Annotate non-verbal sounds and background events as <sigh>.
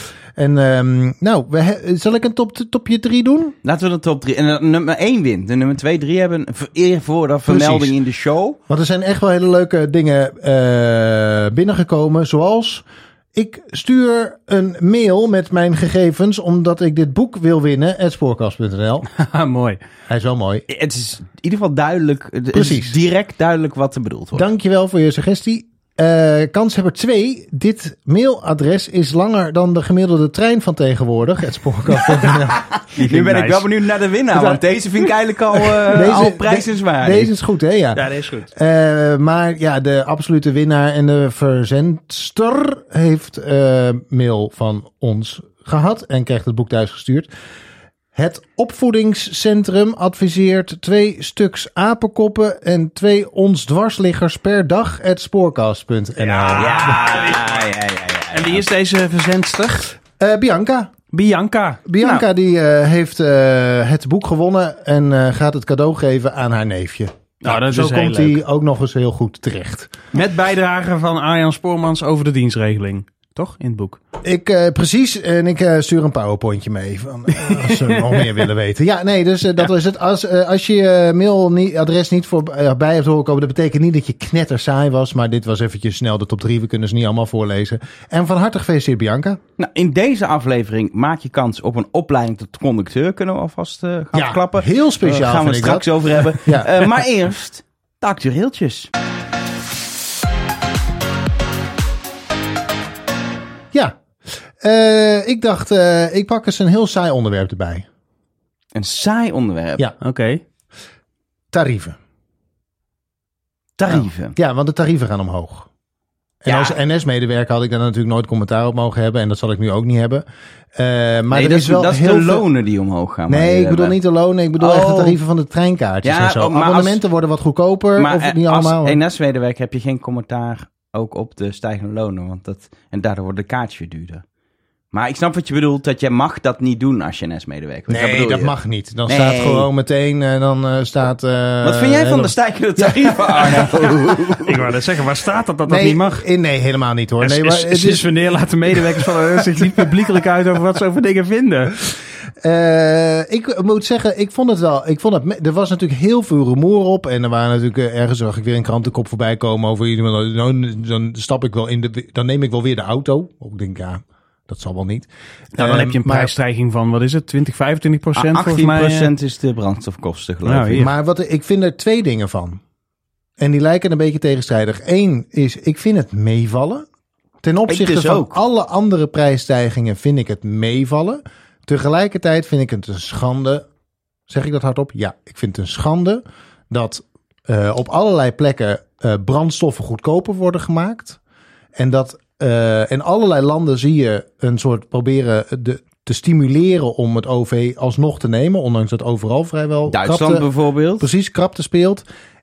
En ehm, nou, we he- zal ik een top, topje 3 doen? Laten we de top 3. En eh, nummer 1 wint. En nummer 2, 3 hebben een vereer voor de vermelding in de show. Want er zijn echt wel hele leuke dingen eh, binnengekomen. Zoals ik stuur een mail met mijn gegevens omdat ik dit boek wil winnen. at spoorkast.nl. Haha, mooi. Hij is wel Ah, mooi. Het is in ieder geval duidelijk. Het Precies. is direct duidelijk wat er bedoeld wordt. Dankjewel voor je suggestie. Eh, kanshebber 2. Dit mailadres is langer dan de gemiddelde trein van tegenwoordig. Het spoorkast.nl. nu ben ik wel benieuwd naar de winnaar. Want deze vind ik eigenlijk <laughs> al, eh <laughs> Deze- al prijzenswaardig. Deze is goed, hè? Ja. Ja, dat is goed. Eh, maar ja, de absolute winnaar en de verzendster heeft eh, mail van ons gehad en krijgt het boek thuis gestuurd. Het opvoedingscentrum adviseert twee stuks apenkoppen en twee ons dwarsliggers per dag at spoorkast.nl. Ja, ja, ja, ja, ja. En wie is deze verzendster? Eh, Bianca. Bianca. Bianca Nou, die eh, heeft eh, het boek gewonnen en eh, gaat het cadeau geven aan haar neefje. Nou, dat Zo is heel komt leuk. hij ook nog eens heel goed terecht. Met bijdrage van Arjan Spoormans over de dienstregeling. Toch? In het boek. Ik, eh, precies. En ik eh, stuur een powerpointje mee. Van, eh, als ze nog meer willen weten. Ja, nee, dus eh, dat is het. Als, eh, als je je mailadres niet voorbij hebt horen komen, dat betekent niet dat je knetter saai was. Maar dit was eventjes snel de top 3. We kunnen ze niet allemaal voorlezen. En van harte gefeliciteerd, Bianca. Nou, in deze aflevering maak je kans op een opleiding tot conducteur. Kunnen we alvast eh, gaan klappen. Heel speciaal. gaan we het vind ik straks dat. over hebben. <laughs> Ja. Eh, maar eerst de actueeltjes. Ja. Eh, ik dacht, eh, ik pak eens een heel saai onderwerp erbij. Een saai onderwerp. Ja. Oké. Tarieven. Tarieven. Ja, want de tarieven gaan omhoog. En Ja. als NS-medewerker had ik daar natuurlijk nooit commentaar op mogen hebben. En dat zal ik nu ook niet hebben. Eh, maar nee, er dat is wel dat is heel de veel- lonen die omhoog gaan. maar Nee, die ik bedoel hebben- niet de lonen. Ik bedoel echt de Oh. tarieven van de treinkaartjes Ja, en zo. oh, maar Abonnementen worden wat goedkoper. Maar of eh, niet allemaal. als hoor. NS-medewerker heb je geen commentaar ook op de stijgende lonen. Want dat, en daardoor wordt de kaartje weer duurder. Maar ik snap wat je bedoelt, dat je mag dat niet doen als je NS-medewerker bent. nee, dat, bedoel je. mag niet. Dan Nee. staat gewoon meteen... eh, dan eh, staat... eh, Wat vind jij van helemaal- de stijgende <laughs> tarieven, Arno? Ik wou net zeggen, waar staat dat dat Nee, dat niet mag? eh, nee, helemaal niet hoor. Nee, Nee, maar, het is, Sinds wanneer laten medewerkers van <laughs> de NS zich niet publiekelijk uit over wat ze over dingen vinden? eh, ik moet zeggen, ik vond het wel. Ik vond het, me- er was natuurlijk heel veel rumoer op. En er waren natuurlijk eh, ergens zag ik weer een krantenkop voorbij komen over iemand. Nou, dan stap ik wel in de. Dan neem ik wel weer de auto. Ook denk ik, ja, dat zal wel niet. Nou, dan Ehm, heb je een maar- Ah, prijsstijging van, wat is het, 20, 25 procent volgens 18% mij? eh. is de brandstofkosten, geloof Nou, ik. hier. Maar wat, ik vind er twee dingen van. En die lijken een beetje tegenstrijdig. Eén is, ik vind het meevallen. Ten opzichte dus van ook. alle andere prijsstijgingen vind ik het meevallen. Tegelijkertijd vind ik het een schande. Zeg ik dat hardop? Ja, ik vind het een schande dat eh, op allerlei plekken eh, brandstoffen goedkoper worden gemaakt. En dat eh, in allerlei landen zie je een soort proberen de, te stimuleren om het OV alsnog te nemen. Ondanks dat overal vrijwel Duitsland krapte- bijvoorbeeld. precies krapte speelt.